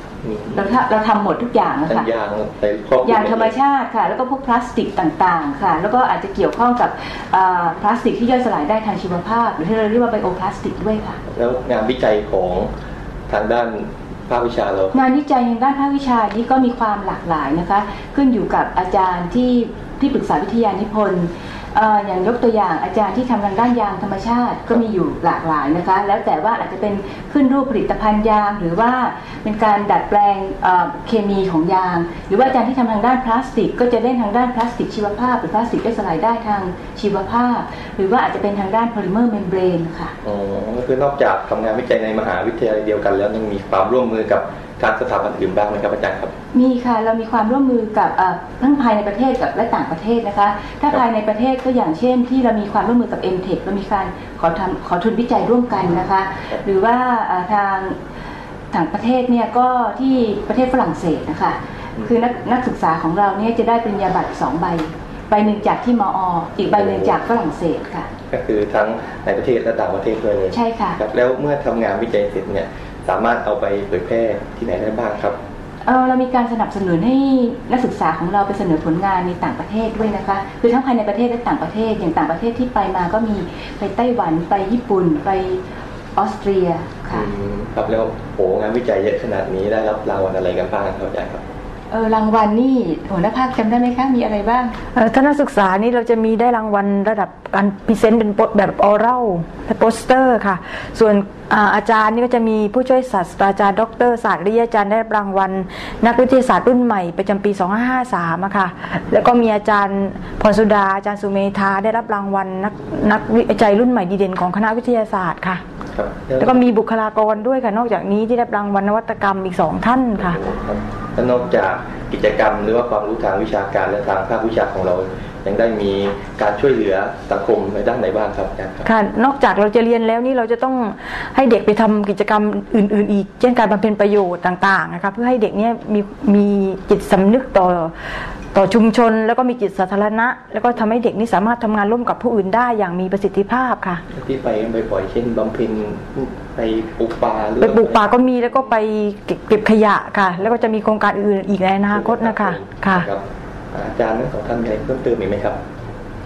มีเราทำเราทำหมดทุกอย่างนะทั้คะงยางในครอบคลุยางธรรมชาติค่ะ แล้วก็พวกพลาสติกต่างๆ ค่ะ แล้วก็อาจจะเกี่ยวข้องกับอ่าพลาสติกที่ย่อยสลายได้ทางชีวภาพ หรือที่เราเรียกว่าไบโอพลาสติกด้วยค่ะ แล้วงานวิจัยของทางด้าน ภาควิชาเรางานวิจัยในด้านภาควิชานี้ก็มีความหลากหลายนะคะ ขึ้นอยู่กับอาจารย์ที่ที่ปรึกษาวิทยานิพนธ์ อย่างยกตัวอย่างอาจารย์ที่ทำทางด้านยางธรรมชาติก็มีอยู่หลากหลายนะคะ แล้วแต่ว่าอาจจะเป็นขึ้นรูปผลิตภัณฑ์ยางหรือว่าเป็นการดัดแปลงเคมีของยาง หรือว่าอาจารย์ที่ทำทางด้านพลาสติก ก็จะเล่นทางด้านพลาสติกชีวภาพ หรือพลาสติกย่อยสลายได้ทางชีวภาพ หรือว่าอาจจะเป็นทางด้านโพลิเมอร์เมมเบรนค่ะอ๋อก็คือนอกจากทำงานวิจัยในมหาวิทยาลัยเดียวกัน แล้วยังมีความร่วมมือกับ ทางสถาบันอื่นบ้างไหมครับอาจารย์ครับ มีค่ะเรามีความร่วมมือกับเอ่อทั้งภายในประเทศกับและต่างประเทศนะคะ ถ้าครับภายในประเทศก็อย่างเช่น ที่เรามีความร่วมมือกับ m t e c h เรามีการขอทำขอทุนวิจัยร่วมกันนะคะ หรือว่าเอ่อทางต่างประเทศเนี่ยก็ที่ประเทศฝรั่งเศสนะคะคือนักนักศึกษาของเราเนี่ยจะได้ปริญญาบัตรสองใบใบหนึ่งจากที่มอ อีกใบหนึ่งจากฝรั่งเศสค่ะ ก็คือทั้งในประเทศและต่างประเทศด้วยเลย ใช่ค่ะครับแล้วเมื่อทำงานวิจัยเสร็จเนี่ย สามารถเอาไปเผยแพร่ที่ไหนได้บ้างครับเอ่อเรามีการสนับสนุนให้นักศึกษาของเราไปเสนอผลงานในต่างประเทศด้วยนะคะ คือทั้งภายในประเทศและต่างประเทศ อย่างต่างประเทศที่ไปมาก็มีไปไต้หวันไปญี่ปุ่นไปออสเตรียค่ะอืมครับแล้วโหงานวิจัยเยอะขนาดนี้ได้รับรางวัลอะไรกันบ้างครับอาจารย์ครับเออรางวัลนี่หัวหน้าภาคจำได้ไหมคะมีอะไรบ้างเอ่อถ้านักศึกษานี่เราจะมีได้รางวัลระดับการพรีเซนต์เป็นโปสแบบออรัลและโปสเตอร์ค่ะ ส่วนอาอาจารย์นี่ก็จะมีผู้ช่วยศาสตราจารย์ ดรศาสตร์วิทยาจารย์ได้รับรางวัล นักวิทยาศาสตร์รุ่นใหม่ประจำปี 2553อะค่ะแล้วก็มีอาจารย์พรสุดาอาจารย์สุเมธาได้รับรางวัลนักนักวิจัยรุ่นใหม่ดีเด่นของคณะวิทยาศาสตร์ค่ะครับแล้วก็มีบุคลากรด้วยค่ะนอกจากนี้ที่ได้รับรางวัลนวัตกรรมอีกสองท่านค่ะครับ แล้วนอกจากกิจกรรมหรือว่าความรู้ทางวิชาการและทางภาควิชาของเรา ยังได้มีการช่วยเหลือสังคมในด้านไหนบ้างครับอาจารย์ครับค่ะนอกจากเราจะเรียนแล้วนี่เราจะต้องให้เด็กไปทำกิจกรรมอื่น ๆ อีก เช่นการบำเพ็ญประโยชน์ต่างๆนะคะเพื่อให้เด็กเนี่ยมีมีจิตสำนึกต่อ ต่อชุมชนแล้วก็มีจิตสาธารณะ แล้วก็ทำให้เด็กนี่สามารถทำงานร่วมกับผู้อื่นได้อย่างมีประสิทธิภาพค่ะ ที่ไปกันบ่อยๆเช่นบำเพ็ญไปปลูกป่าหรือไปปลูกป่าก็มีแล้วก็ไปเก็บเก็บขยะค่ะ แล้วก็จะมีโครงการอื่นๆอีกในอนาคตนะคะค่ะรับอาจารย์ทั้งสองท่านมีอะไรเพิ่มเติมอีกไหมครับ